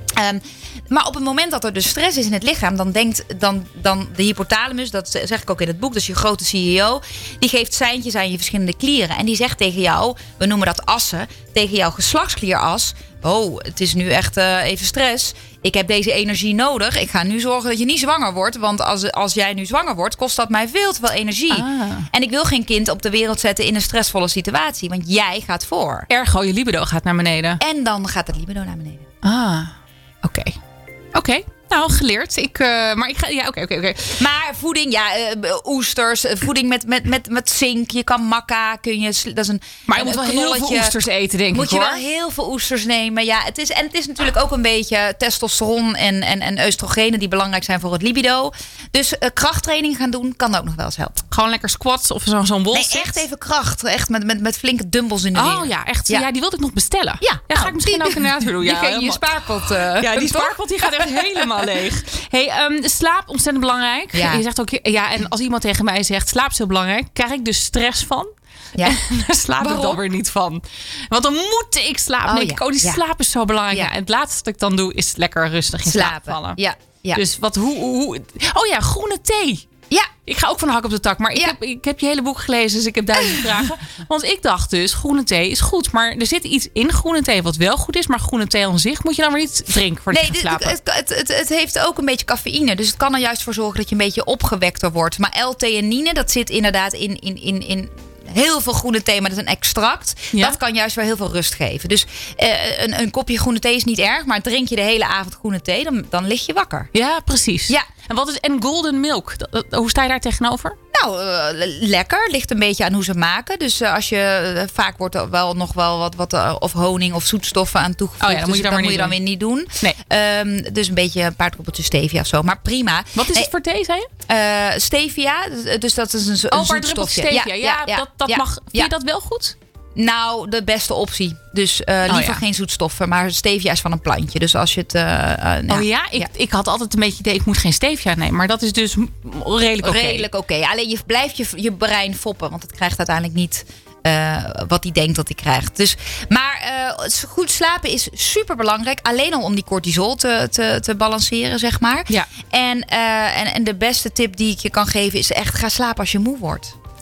Ehm, maar op het moment dat er dus stress is in het lichaam, dan denkt dan, dan de hypothalamus, dat zeg ik ook in het boek, dus je grote CEO, die geeft seintjes aan je verschillende klieren. En die zegt tegen jou, we noemen dat assen, tegen jouw geslachtsklieras. Oh, het is nu echt eh, even stress. Ik heb deze energie nodig. Ik ga nu zorgen dat je niet zwanger wordt. Want als, als jij nu zwanger wordt, kost dat mij veel te veel energie. Ah. En ik wil geen kind op de wereld zetten in een stressvolle situatie. Want jij gaat voor. Ergo, je libido gaat naar beneden. En dan gaat het libido naar beneden. Ah, oké. Oké, nou geleerd. Ik, eh, maar ik ga, ja, oké, oké, oké. Maar voeding, ja, eh, oesters, eh, voeding met, met, met, met zink. Je kan makka, kun je, dat is een. Maar je een moet wel heel veel oesters eten, denk Moet ik je hoor. wel heel veel oesters nemen. Ja, het is, en het is natuurlijk ook een beetje testosteron en, en, en oestrogenen die belangrijk zijn voor het libido. Dus krachttraining gaan doen kan ook nog wel eens helpen. Gewoon lekker squats of zo- zo'n bol. Nee, echt even kracht. Echt met, met, met flinke dumbbells in de Oh weer. ja, echt. Ja. Ja. die wilde ik nog bestellen. Ja, ja ga ik misschien die- ook inderdaad weer doen. Ja, je je spaarpot. Ja, die spaarpot die gaat echt helemaal leeg. Hey, ehm, slaap ontzettend belangrijk. Ja. Je zegt ook, ja, en als iemand tegen mij zegt slaap is heel belangrijk, krijg ik dus stress van. Ja. Daar slaap ik dan Waarom? weer niet van. Want dan moet ik slapen. Oh, ja. ik, oh, die Ja. slaap is zo belangrijk. Ja. En het laatste wat ik dan doe is lekker rustig in slaap vallen. Ja, ja. Dus wat, hoe, hoe, hoe- Oh ja, groene thee. Ja. Ik ga ook van hak op de tak. Maar ik, Ja. heb, ik heb je hele boek gelezen, dus ik heb duizend vragen. Want ik dacht dus, groene thee is goed. Maar er zit iets in groene thee wat wel goed is. Maar groene thee aan zich moet je dan weer niet drinken voor Nee, het, het, het, het heeft ook een beetje cafeïne. Dus het kan er juist voor zorgen dat je een beetje opgewekter wordt. Maar L-theanine, dat zit inderdaad in, in, in, in heel veel groene thee. Maar dat is een extract. Ja? Dat kan juist weer heel veel rust geven. Dus eh, een, een kopje groene thee is niet erg. Maar drink je de hele avond groene thee, dan, dan lig je wakker. Ja, precies. Ja. En wat is en golden milk? Hoe sta je daar tegenover? Nou, eh, lekker. Ligt een beetje aan hoe ze maken. Dus eh, als je eh, vaak wordt er wel nog wel wat, wat of honing of zoetstoffen aan toegevoegd. Oh ja, dan moet je dus dan moet je dan weer niet doen. Nee. Ehm, dus een beetje een paar druppeltjes stevia of zo. Maar prima. Wat is Nee, het voor thee, zei je? Stevia, dus- dus dat is een, zo- een Oh, maar druppels zoetstofje. stevia. Ja, dat, dat mag. Vind je dat wel goed? Nou, de beste optie. Dus eh, liever ja. geen zoetstoffen, maar stevia is van een plantje. Dus als je het... eh, eh, nou, oh ja? Ik, ik had altijd een beetje idee, ik moet geen stevia nemen. Maar dat is dus redelijk oké. Redelijk oké. Alleen je blijft je, je brein foppen, want het krijgt uiteindelijk niet wat hij denkt dat hij krijgt. Dus, maar goed slapen is super belangrijk. Alleen al om die cortisol te, te, te balanceren, zeg maar. Ja. En, en, en de beste tip die ik je kan geven is echt ga slapen als je moe wordt.